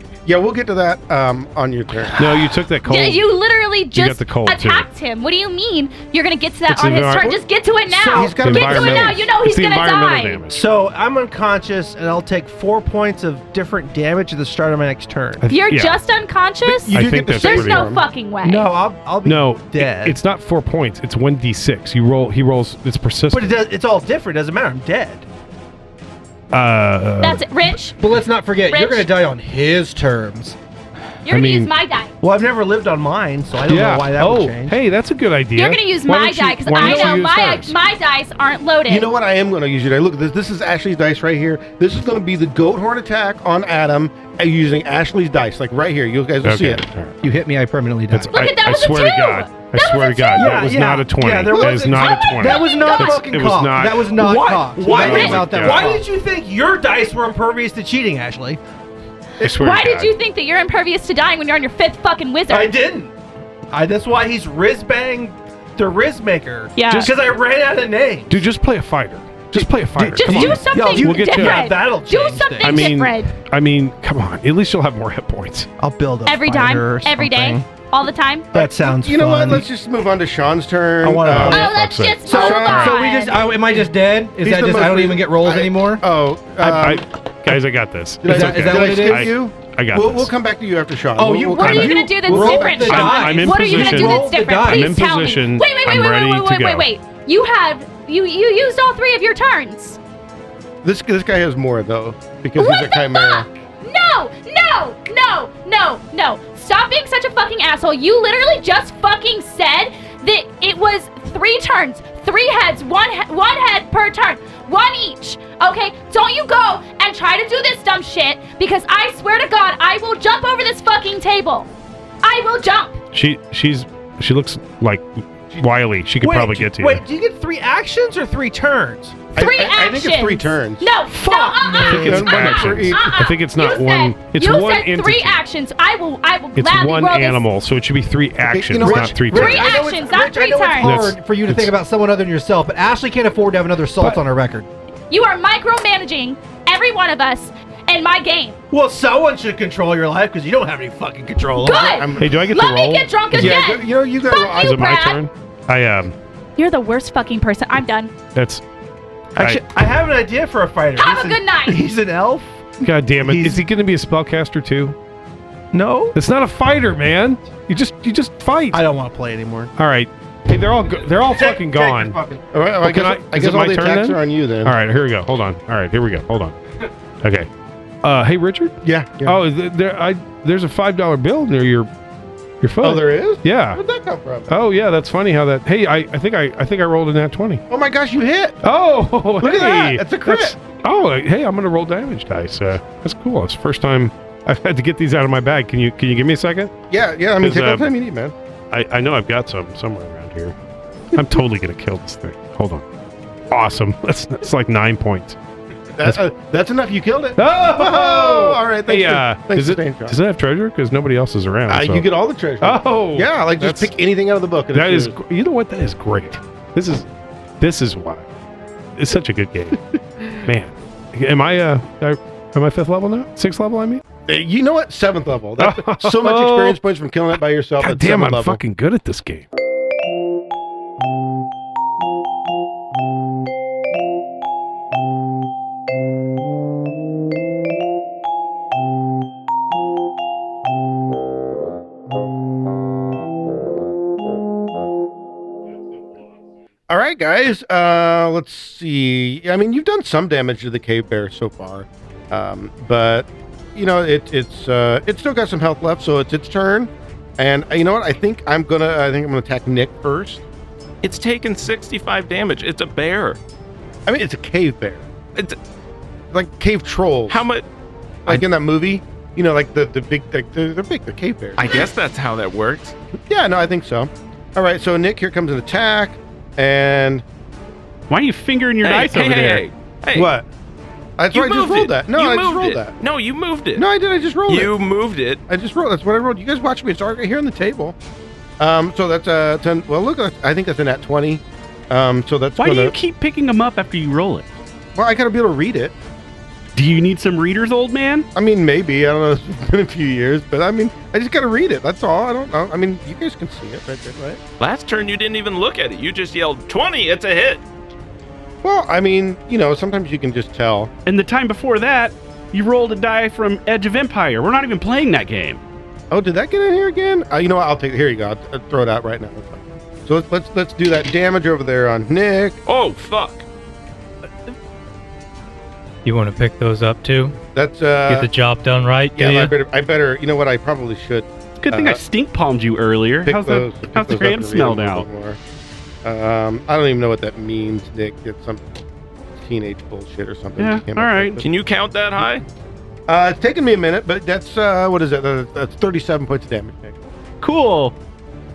Yeah, we'll get to that um, on your turn. No, you took that cold. Yeah, you literally just the cold, too. attacked him. What do you mean? You're gonna get to that It's on his envir- turn. Just get to it now. he's got get to it environmental- now. You know he's it's the gonna environmental die. damage. So I'm unconscious, and I'll take four points of different damage at the start of my next turn. I th- You're yeah. just unconscious. You I do get think the that's There's pretty no good. fucking way. no, I'll, I'll be No, it- dead. it's not four points. It's one d6. You roll. He rolls. It's but persistent. it does. It's all different. Doesn't matter. I'm dead. uh, That's it, Rich. but let's not forget, you're Rich. going to die on his terms. You're gonna mean- use my die. Well, I've never lived on mine, so I don't yeah. know why that oh, would change. hey, that's a good idea. You're gonna use Why my don't you- die because why I don't know you use my hers? my dice aren't loaded. You know what? I am going to use your die. Look, this this is Ashley's dice right here. This is going to be the goat horn attack on Adam uh, using Ashley's dice, like right here. You guys will see Okay. it. all right. You hit me, I permanently die. That's, Look at that, I, was I a swear to two! God. I That swear was to a God. two! That was Yeah, not a yeah. 20. Yeah, there that was- is not Oh my a 20. God. That was not That's- fucking it was cocked. not- That was not Why- cocked. why That was did- not that why cocked. Why did you think your dice were impervious to cheating, Ashley? I swear Why to did God. you think that you're impervious to dying when you're on your fifth fucking wizard? I didn't. I. That's why he's Riz Bang, the Riz Maker. Yeah. Just because I ran out of names. Dude, just play a fighter. Just play a fighter. Just Come on. do something different. do something I mean, different. I mean, come on. At least you'll have more hit points. I'll build Every time, every day, all the time. That sounds. You know what? fun. Let's just move on to Sean's turn. I wanna- Oh, let's just So, move on. so we just, oh, am I just dead? Is He's that the just, most I don't re- even get rolls I- anymore? Oh, I, um, I, guys, I got this. Did I- It's did I skip I, you? I got we'll, this. we'll come back to you after Sean. Oh, We'll- you- we'll What What come are you back. going to do that's Roll the different, dice. Sean? I'm in what are you going to position. do Roll that's the different? dice. Please I'm in tell position. me. Wait, wait, wait, I'm wait, ready wait, to wait, wait, go. wait, wait. You have you you used all three of your turns. This this guy has more though because What he's a the chimera. No, no, no, no, no. Stop being such a fucking asshole. You literally just fucking said that it was three turns, three heads, one he- one head per turn, one each. Okay? Don't you go and try to do this dumb shit because I swear to God, I will jump over this fucking table. I will jump. She she's she looks like Wiley. She could Wait, probably do- get to Wait, you. do you get three actions or three turns? I- Three I, I think it's three actions. turns. No, no, uh-uh. I think it's Uh-uh. actions. Uh-uh. I think it's You not said- one. It's you one said entity. three actions. I will. I will It's gladly one roll this- animal, so it should be three actions, know not what? three. Three turns. I know it's- actions, not Rich, I three know it's turns. hard That's- for you to think it's- about someone other than yourself, but Ashley can't afford to have another assault on her record. You are micromanaging every one of us and my game. Well, someone should control your life because you don't have any fucking control. Good. Hey, do I get Let the me roll? get drunk again. Yeah, go- you know you got. Fuck I- you. Is it my Brad. turn? I um. You're the worst fucking person. I'm done. That's. Actually, I have an idea for a fighter. Have a He's an- good night. He's an elf. I, God damn it! He's- Is he going to be a spellcaster too? No, It's not a fighter, man. You just you just fight. I don't want to play anymore. all right. Hey, they're all go- they're all fucking gone. All All right, well, I Well, can guess, I- I, guess is it all my the turn attacks then? are on you then. right, here we go. Hold on. All right, here we go. Hold on. Okay. Uh, hey Richard. Yeah. yeah. Oh, th- there I there's a five dollar bill near your your phone. Oh, there is. Yeah. Where'd that come from? Oh yeah, that's funny how that. Hey, I, I think I I think I rolled a nat twenty. Oh my gosh, you hit! Oh, Look at that. hey, That's a crit. oh, hey, I'm gonna roll damage dice. Uh, that's cool. It's the first time I've had to get these out of my bag. Can you can you give me a second? Yeah, yeah. I mean, Because, take all um, the time you need, man. I I know I've got some somewhere around here. I'm totally gonna kill this thing. Hold on. Awesome. That's that's like nine points. That's uh, that's enough. You killed it. Oh, all right, thanks Hey, for- uh, thanks does for it staying, Sean. does it have treasure? Because nobody else is around. Uh, so- You get all the treasure. Oh yeah, like just that's- pick anything out of the book. and That it's is, yours. gr- you know what? That is great. This is, this is why it's such a good game, man. Am I uh, I- am I fifth level now? Sixth level, I mean. Uh, You know what? Seventh level. That's so much experience points from killing it by yourself. God at damn, seventh I'm level. fucking good at this game. All right, guys. Uh, let's see. I mean, you've done some damage to the cave bear so far, um, but you know it, it's uh, it's still got some health left, so it's its turn. And uh, you know what? I think I'm gonna I think I'm gonna attack Nick first. It's taken 65 damage. It's a bear. I mean, it's a cave bear, It's like cave trolls, how much? like in that movie. You know, like the the big like they're, they're big, the cave bears. I guess that's how that works. yeah, no, I think so. All right, so Nick, here comes an attack, and Why are you fingering your hey, dice hey, over hey, there? hey, hey. what? That's You right. I just moved rolled it. that. No, you I moved just rolled it. that. No, you moved it. No, I did. I just rolled it. you moved it. I just rolled. That's what I rolled. You guys watch me. It's already here on the table. Um, so that's a ten. Well, look, that's- I think that's an at twenty. Um, so that's Why gonna, do you keep picking them up after you roll it? Well, I gotta be able to read it. Do you need some readers, old man? I mean, maybe I don't know. It's been a few years, but I mean, I just gotta read it. That's all. I don't know. I mean, you guys can see it right there, right? Last turn, you didn't even look at it. You just yelled, 20, it's a hit. Well, I mean, you know, sometimes you can just tell. And the time before that, you rolled a die from Edge of Empire. We're not even playing that game. Oh, did that get in here again? Uh, you know what? I'll take. Here you go. I'll, I'll throw it out right now. That's fine. So let's, let's let's do that damage over there on Nick. Oh, fuck. You want to pick those up too? That's Get uh. the job done right. yeah, do I ya? better. I better. You know what? I probably should Good thing I Uh, stink palmed you earlier. pick How's those. the pick how's the those up hand and read smell them a now? little more. Um, I don't even know what that means, Nick. It's some teenage bullshit or something. Yeah, He came all up right. with it. Can you count that high? Uh, it's taken me a minute, but that's uh, what is it? Uh, That's 37 points of damage. Nick. Cool.